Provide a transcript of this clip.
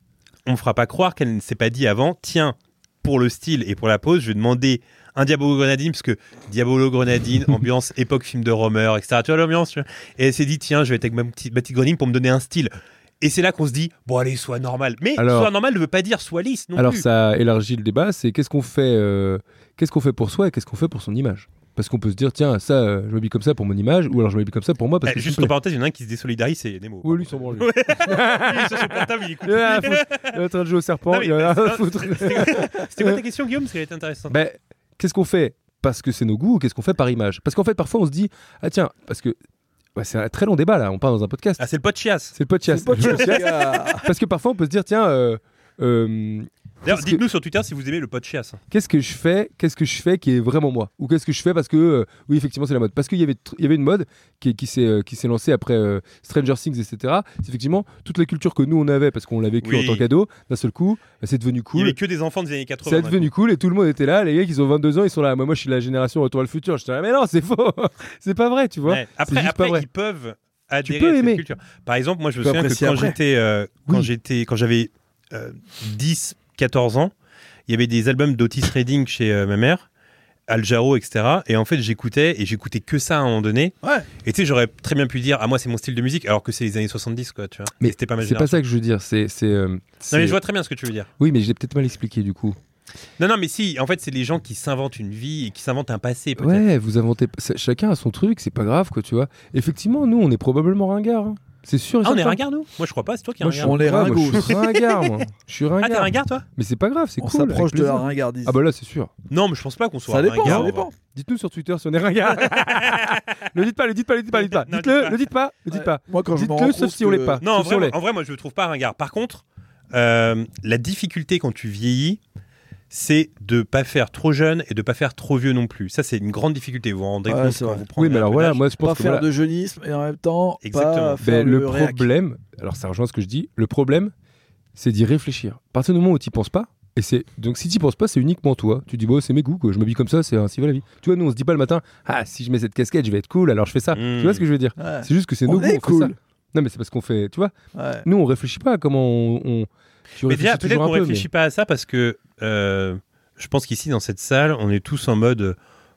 on ne fera pas croire qu'elle ne s'est pas dit avant. Tiens, pour le style et pour la pose, je vais demander un Diabolo Grenadine, parce que Diabolo Grenadine, ambiance époque film de Romer, etc. Tu vois l'ambiance. tu vois Et elle s'est dit, tiens, je vais être avec ma petite, ma petite grenadine pour me donner un style. Et c'est là qu'on se dit, bon, allez, sois normal. Mais Alors- sois normal ne veut pas dire sois lisse non Alors plus. ça élargit le débat, c'est qu'est-ce qu'on fait, euh, qu'est-ce qu'on fait pour soi et qu'est-ce qu'on fait pour son image Parce qu'on peut se dire, tiens, ça, euh, je m'habille comme ça pour mon image, ou alors je m'habille comme ça pour moi parce Eh, que... juste je en parenthèse, il y en a un qui se désolidarise, c'est Nemo. Oui, lui, il s'en branle, lui. Ouais. Lui, sur son portable, il est Il y en a rien à coupé. foutre. Il est en train de jouer au serpent, Non, mais il y en a rien à foutre. C'était Euh. quoi ta question, Guillaume Parce qu'elle était intéressante. Ben, qu'est-ce qu'on fait parce que c'est nos goûts ou qu'est-ce qu'on fait par image Parce qu'en fait, parfois, on se dit, ah tiens, parce que... Ouais, c'est un très long débat, là, on parle dans un podcast. Ah, c'est le pot de chiasse. c'est le podcast. C'est pas de chiasse, gars. parce que parfois, on peut se dire, tiens... euh, euh, D'ailleurs, Parce que- dites-nous sur Twitter si vous aimez le pot de chiasse. qu'est-ce que je fais qu'est-ce que je fais qui est vraiment moi ou qu'est-ce que je fais parce que euh, oui effectivement c'est la mode parce qu'il y avait tr- il y avait une mode qui, qui s'est euh, qui s'est lancée après euh, Stranger Things etc c'est effectivement toute la culture que nous on avait parce qu'on l'a vécu Oui. en tant qu'ado d'un seul coup bah, c'est devenu Il n'y cool avait que des enfants des années 80. c'est d'un devenu cool et tout le monde était là les gars qui ont 22 ans ils sont là moi moi je suis de la génération retour à le futur je dis mais non c'est faux c'est pas vrai tu coup. vois Ouais. C'est Après, juste après pas vrai. ils peuvent adhérer peux à cette aimer. culture. Par exemple, moi, je me Tu peux souviens que apprécier quand après. j'étais, euh, quand Oui. j'étais, quand j'avais euh, 10, 14 ans, il y avait des albums d'Otis Redding chez euh, ma mère. Al Jarreau, etc. Et en fait, j'écoutais et j'écoutais que ça à un moment donné. Ouais. Et tu sais, j'aurais très bien pu dire, ah, moi, c'est mon style de musique, alors que c'est les années 70, quoi, tu vois. Mais Et c'était pas ma c'est pas génération. ça que je veux dire c'est c'est euh, c'est- Non, mais je vois très bien ce que tu veux dire. oui mais je l'ai peut-être mal expliqué du coup Non, non, mais si, en fait, c'est les gens qui s'inventent une vie et qui s'inventent un passé, peut-être. Ouais, vous inventez. c'est- Chacun a son truc, c'est pas grave, quoi, tu vois. Effectivement, nous, on est probablement ringards. hein. C'est sûr. et Ah, on est certain. ringard, nous Moi, je crois pas, c'est toi qui es Moi, je suis ringard. On est Ouais, moi, ringos. Je suis ringard, moi. Je suis Ah, ringard. t'es ringard, toi Mais c'est pas grave, c'est On cool. avec s'approche de la plaisir. ringardise. Ah, bah là, c'est sûr. Non, mais je pense pas qu'on soit ça dépend, ringard. ça dépend. Dites-nous sur Twitter si on est ringard. le dites pas, le dites pas, le dites pas, le dites Non, pas. dites Dites-le, pas. le dites pas, le Ouais. dites pas. Moi, quand je me Dites-le, rends sauf compte si on l'est que- pas. Non, en Sauf si on vrai, l'est. en vrai, moi, je le trouve pas ringard. Par contre, euh, la difficulté quand tu vieillis, c'est de pas faire trop jeune et de pas faire trop vieux non plus. Ça, c'est une grande difficulté. Vous vous rendez Ouais, compte c'est quand vrai. vous prenez Oui, mais un alors peu voilà, d'âge. moi, je pense Pas que faire voilà. de jeunisme et en même temps Exactement. pas faire Ben, le, réac. problème, alors ça rejoint ce que je dis, le problème, c'est d'y réfléchir. À partir du moment où tu penses pas, et c'est donc si tu penses pas, c'est uniquement toi. Tu dis, bon, c'est mes goûts, quoi. je m'habille comme ça, c'est ainsi va la vie. Tu vois, nous, on se dit pas le matin, ah, si je mets cette casquette, je vais être cool, alors je fais ça. Mm. Tu vois ce que je veux dire Ouais. C'est juste que c'est On nos goûts, est on fait cool. ça. Non, mais c'est parce qu'on fait, tu vois, Ouais. nous, on réfléchit pas à comment on. on- tu Mais réfléchis déjà, peut-être toujours un qu'on peu, mais- réfléchit pas à ça parce que euh, je pense qu'ici, dans cette salle, on est tous en mode. euh,